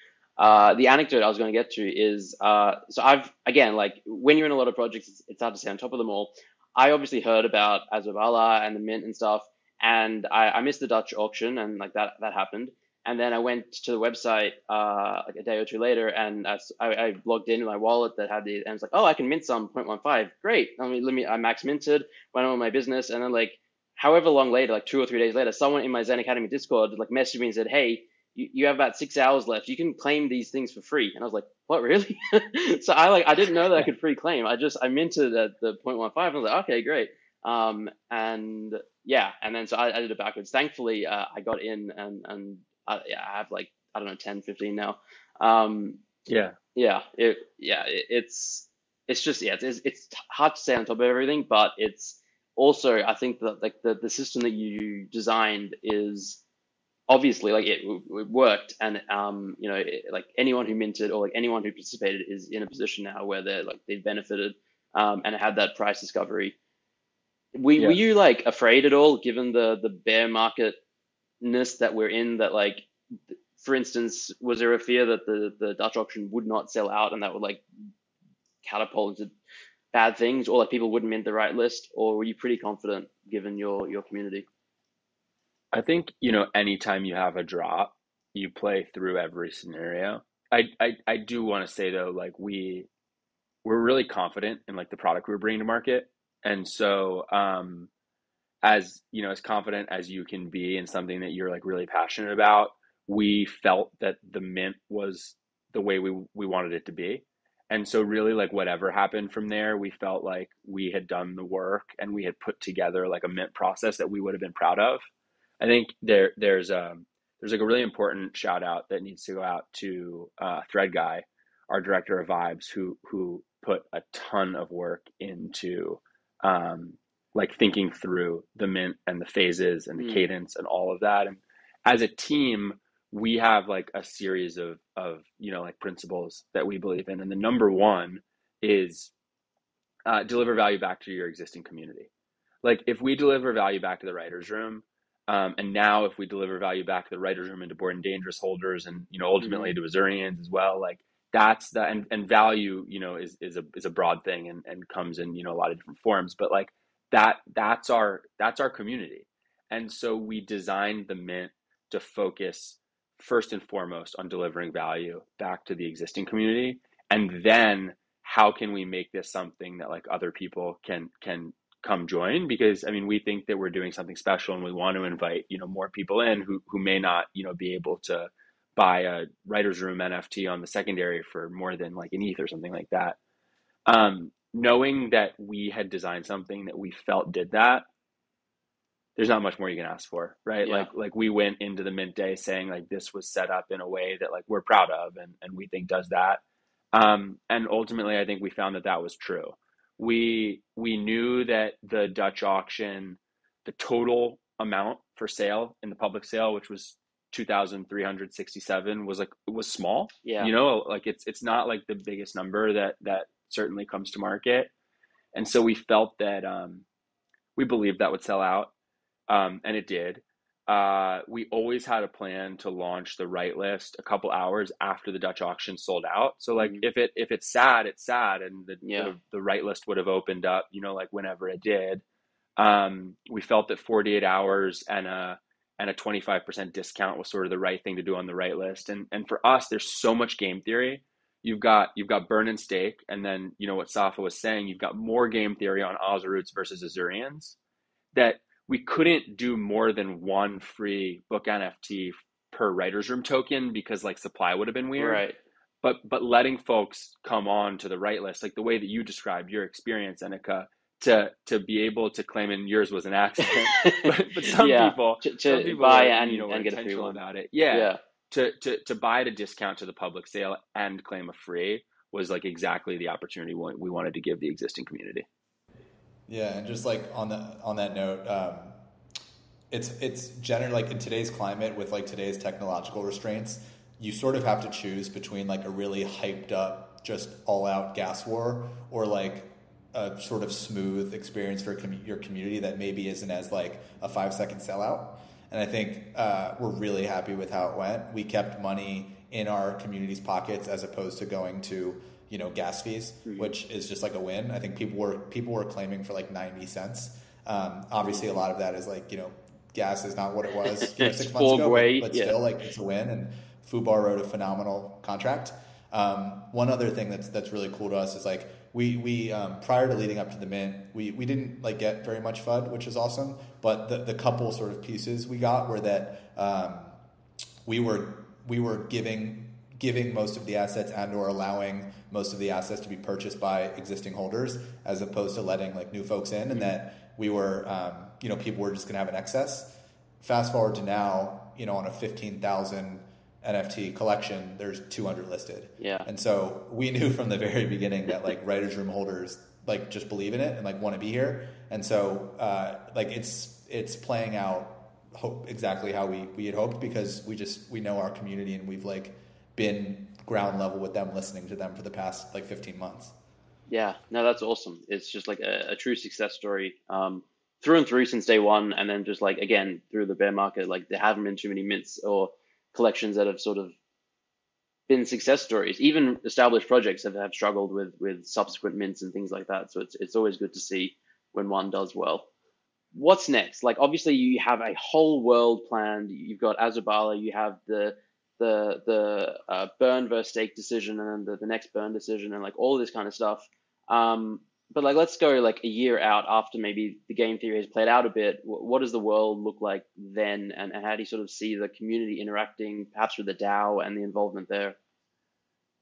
Uh, the anecdote I was going to get to is uh, so I've again like when you're in a lot of projects, it's, it's hard to stay on top of them all. I obviously heard about Azurbala and the mint and stuff, and I, I missed the Dutch auction and like that that happened. And then I went to the website uh, like a day or two later, and I, I logged in my wallet that had the, and it's like, oh, I can mint some 0.15. Great. I mean, let me, I max minted, went on my business, and then like, however long later, like two or three days later, someone in my Zen Academy Discord like messaged me and said, hey, you, you have about six hours left. You can claim these things for free. And I was like, what, really? so I like, I didn't know that I could free claim. I just, I minted at the 0.15. I was like, okay, great. Um, and yeah, and then so I, I did it backwards. Thankfully, uh, I got in and, and I, yeah, I have like, I don't know, 10, 15 now. Um, Yeah. yeah, it, yeah, it, it's, it's just, yeah, it's, it's hard to stay on top of everything, but it's also, I think that like the, the system that you designed is obviously like it, it worked. And, um, you know, it, like anyone who minted or like anyone who participated is in a position now where they're like, they've benefited, um, and had that price discovery. Were, Yeah. were you like afraid at all given the, the bear market ness that we're in that like for instance was there a fear that the the dutch auction would not sell out and that would like catapult into bad things or like people wouldn't mint the right list or were you pretty confident given your your community I think, you know, anytime you have a drop, you play through every scenario. I, I, I do want to say though, like we we're really confident in like the product we're bringing to market. And so um as you know, as confident as you can be in something that you're like really passionate about, we felt that the mint was the way we we wanted it to be. And so really like whatever happened from there, we felt like we had done the work and we had put together like a mint process that we would have been proud of. I think there there's um there's like a really important shout out that needs to go out to uh, Thread Guy, our director of vibes, who who put a ton of work into um, like thinking through the mint and the phases and the Mm. cadence and all of that. And as a team, we have like a series of of you know like principles that we believe in, and the number one is uh, deliver value back to your existing community. Like if we deliver value back to the writers' room, um, and now if we deliver value back to the writers' room and to Bored and dangerous holders, and you know ultimately to Azurians as well, like that's the and, and value you know is is a is a broad thing and, and comes in you know a lot of different forms, but like that that's our that's our community, and so we designed the mint to focus first and foremost on delivering value back to the existing community, and then how can we make this something that like other people can can come join? Because i mean we think that we're doing something special and we want to invite you know more people in who who may not you know be able to buy a writers room nft on the secondary for more than like an eth or something like that. Um knowing that we had designed something that we felt did that there's not much more you can ask for right Yeah. like like we went into the mint day saying like this was set up in a way that like we're proud of and and we think does that um and ultimately i think we found that that was true we we knew that the Dutch auction, the total amount for sale in the public sale, which was 2,367 was like was small. Yeah. You know, like it's it's not like the biggest number that that certainly comes to market, and so we felt that um, we believed that would sell out, um, and it did. Uh, we always had a plan to launch the right list a couple hours after the Dutch auction sold out. So like Mhm. if it if it's sad, it's sad, and the, Yeah. the the right list would have opened up, you know, like whenever it did. Um, we felt that 48 hours and a and a 25% discount was sort of the right thing to do on the right list. And and for us, there's so much game theory. You've got you've got burn and stake, and then you know what Safa was saying. You've got more game theory on Azurroots versus Azurians that we couldn't do more than one free book NFT per writers room token because like supply would have been weird. Right. But but letting folks come on to the right list, like the way that you described your experience, Anika, to to be able to claim and yours was an accident. but, but some Yeah. people To, some people buy are, and, you know, and get a free one. about it. Yeah. Yeah. To, to to buy at a discount to the public sale and claim a free was like exactly the opportunity we wanted to give the existing community. Yeah, and just like on the on that note, um, it's it's generally like in today's climate with like today's technological restraints, you sort of have to choose between like a really hyped up, just all out gas war, or like a sort of smooth experience for commu- your community that maybe isn't as like a five second sellout. And I think uh, we're really happy with how it went. We kept money in our community's pockets as opposed to going to you know gas fees, which is just like a win. I think people were people were claiming for like ninety cents. Um, obviously, a lot of that is like you know gas is not what it was you know, six months ago, weight, but, but yeah. still like it's a win. And Fubar wrote a phenomenal contract. Um, one other thing that's that's really cool to us is like we we um, prior to leading up to the mint, we we didn't like get very much FUD, which is awesome. But the the couple sort of pieces we got were that um, we were we were giving giving most of the assets and or allowing most of the assets to be purchased by existing holders as opposed to letting like new folks in and that we were um, you know people were just going to have an excess. Fast forward to now you know on a 15000 nft collection there's 200 listed. Yeah. and so we knew from the very beginning that like writers room holders like just believe in it and like want to be here. And so uh, like it's it's playing out hope exactly how we, we had hoped because we just we know our community and we've like been ground level with them listening to them for the past like 15 months Yeah, no, that's awesome. It's just like a, a true success story um, through and through since day one, and then just like again through the bear market, like there haven't been too many mints or collections that have sort of been success stories. Even established projects have, have struggled with with subsequent mints and things like that. So it's it's always good to see when one does well. What's next? Like obviously you have a whole world planned. You've got Azurbala, you have the the the uh, burn versus stake decision, and then the, the next burn decision, and like all this kind of stuff. Um, but like, let's go like a year out after maybe the game theory has played out a bit. What, what does the world look like then, and, and how do you sort of see the community interacting, perhaps with the DAO and the involvement there?